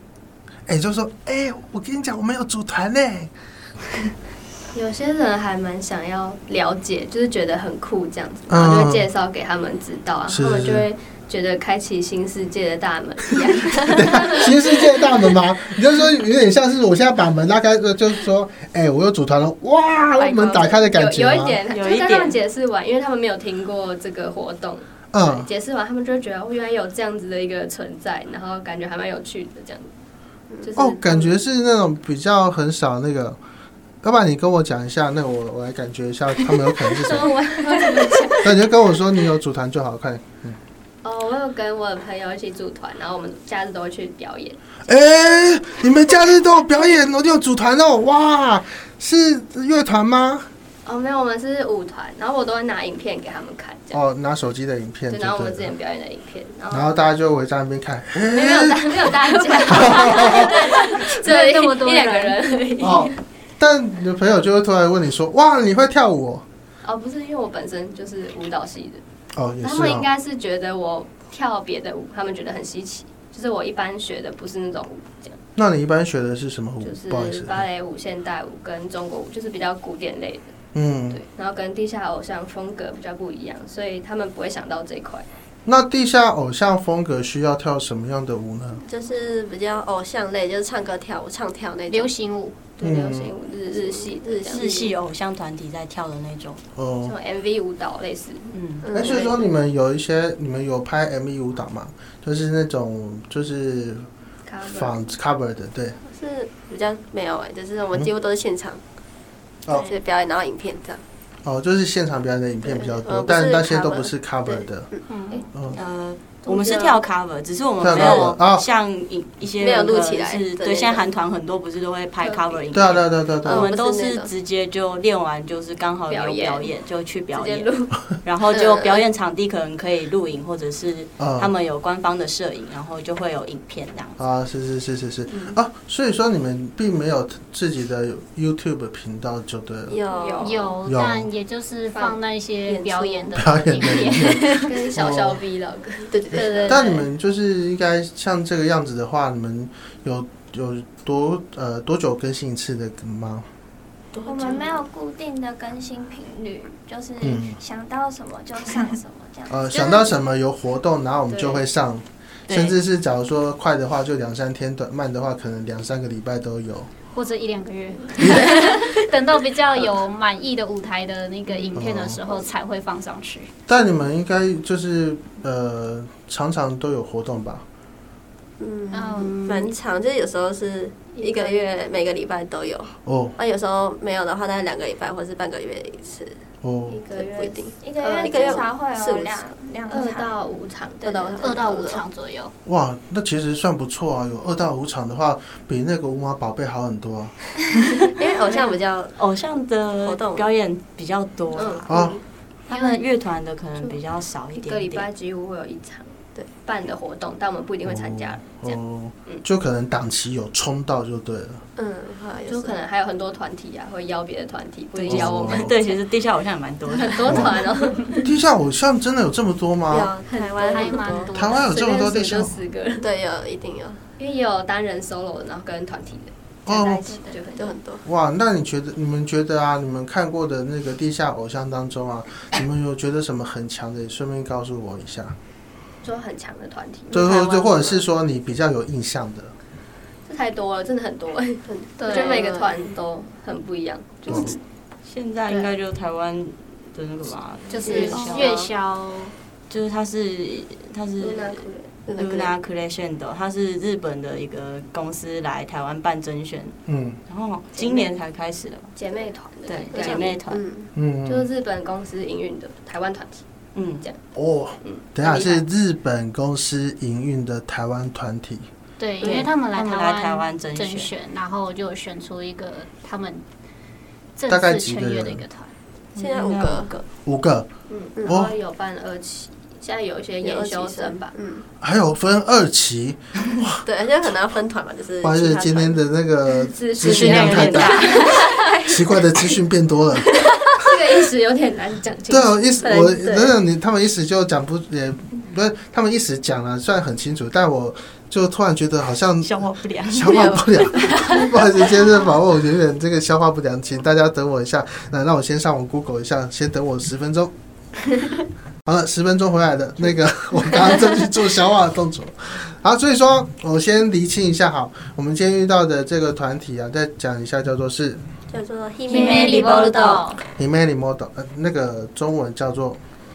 哎、就说哎、我跟你讲，我们有组团呢。有些人还蛮想要了解，就是觉得很酷这样子，嗯然后就会介绍给他们知道，然是后他们就会觉得开启新世界的大门一样。新世界大门吗？ 你就说有点像是我现在把门拉开，就就说，哎、我又组团了，哇，我门打 开的感觉有吗有一点，有就一跟他们解点释完，因为他们没有听过这个活动，嗯，解释完他们就会觉得哦，原来有这样子的一个存在，然后感觉还蛮有趣的这样子。就是哦，感觉是那种比较很少那个。要不然你跟我讲一下，那个我我来感觉一下，他们有可能 是什么？那你就跟我说你有组团就好，快点。哦，我有跟我的朋友一起组团，然后我们假日都会去表演。哎、你们假日都有表演，我就有组团哦，哇，是乐团吗？哦，没有，我们是舞团，然后我都会拿影片给他们看，这样。哦，拿手机的影片对，就然后我们之对了前表演的影片，然然后后大家就围在那边看，哎、没 有大没有大家，只有那么多一一两个人人而已。 哦，但你的朋友就会突然问你说：“哇，你会跳舞哦哦，不是，因为我本身就是舞蹈系的，？”哦，也他是们应哦。该是觉得我跳别的舞，他们觉得很稀奇。就是我一般学的不是那种舞，这样那你一般学的是什么舞就？不好意思是，芭蕾舞、现代舞跟中国舞，就是比较古典类的。嗯对，，然后跟地下偶像风格比较不一样，所以他们不会想到这一块。那地下偶像风格需要跳什么样的舞呢？就是比较偶像类，就是唱歌跳舞、唱跳那流种。行舞，嗯对流行舞、日日系的日哦这样日系偶像团体在跳的那种，什哦，么 MV 舞蹈类似，嗯，哎，所以说你们有一些，你们有拍 MV 舞蹈吗？就是那种就是仿 cover 的，对，是比较没有哎、就是我们几乎都是现场，嗯哦就是表演然后影片这样。哦，就是现场表演的影片比较对呃多，不但是那些都 cover，不是 cover 的，嗯，嗯，呃，我们是跳 cover，只是我们没跳 cover，啊有像一一些没有录可能起来是的对，那现在种韩团很多不是都会拍 cover 影对啊，对片。啊，对啊对啊对我啊，们都不是那是种直接就练完，就是刚好有表演表演就去表直接演，录然后就表演场地可能可以录影，或者是嗯他们有官方的摄影，然后就会有影片这样。啊，是是是是是啊，所以说你们并没有自己的 YouTube 频道就对了，哦有有，有但也就是放那些表演的表演影的影片，片。 跟小小 V 老哥，对对对对但你们就是应该像这个样子的话，你们有有多呃多久更新一次的嗯吗？我们没有固定的更新频率，就是嗯想到什么就上什么这样。呃，想到什么有活动，然后我们就会上，对甚至是假如说快的话就两三天，短慢的话可能两三个礼拜都有。或者一两个 月，等到比较有满意的舞台的那个影片的时候才会放上去。但你们应该就是呃常常都有活动吧？嗯，嗯，蛮长，就是有时候是一个月每个礼拜都有，哦啊，有时候没有的话，大概两个礼拜或是半个月一次，哦一这个不一月定。一个呃月一个月至少会四五有次两两二场，到五场，二到五对场二到五场左右，哇，那其实算不错啊，有二到五场的话，比那个无码宝贝好很多啊。因为偶像比较偶像的活动嗯表演比较多啦，啊他们乐团的可能比较少一一个礼点拜点。几乎会有一场对嗯办的活动，但我们不一定会参加，这样嗯哦，就可能档期有冲到就对了。嗯，后来有时就候可能还有很多团体啊，会邀别的团体，不一定对邀我 们， 对，其实地下偶像也蛮多的。很多团 哦， 地下偶像真的有这么多吗？有台湾还很 蛮多，多的。台湾有这么多随地便数下就四个人，对，有一定有，因为也有单人 solo，的然后跟团体的加在哦一，起就很就多。很多。哇！那你觉得你们觉得啊，你们看过的那个地下偶像当中 啊，你们有觉得什么很强的？也顺便告诉我一下，说很强的团体，就台湾是的就吗或者是说你比较有印象的，这太多了，真的很多，我对，觉得每个团都很不一样，就是现在应该就是台湾的那个吧，就是月月销，销，就是他是他是真的可能 Luna Creation，他是日本的一个公司来台湾办甄选，嗯然后今年才开始的吧？姐妹团的对感，觉，姐妹团，嗯，嗯，就是日本公司营运的台湾团体，嗯，哦嗯，等一下很厉害是日本公司营运的台湾团体，对，因对为他们来他们来台湾甄甄选选，然后就选出一个他们正大概式几签个约的人一个团，现在应五该有个五个，五个，嗯，嗯哦然后有办二期，现在有一些有研二级修生吧，嗯，还有分二期，对，而且可能要分团嘛，就是哇，其是他今天团的那个资资讯讯量量有太点大，奇怪的资讯变多了。这个一时有点难讲清对啊，楚。我一时本来我对没有你，他们一时就讲不也不是，他们一时讲了虽然很清楚，但我就突然觉得好像消化不良。 消 化不良。不好意思，今天这访问我有点这个消化不良，请大家等我一下。那让我先上网 Google 一下，先等我十分 钟。好了，十分钟回来的那个，我刚刚正去做消化的动作。好，所以说我先厘清一下，好，我们今天遇到的这个团体啊，再讲一下，叫做是叫做 Hime Revolt i m a n i Model，呃，那个中文叫做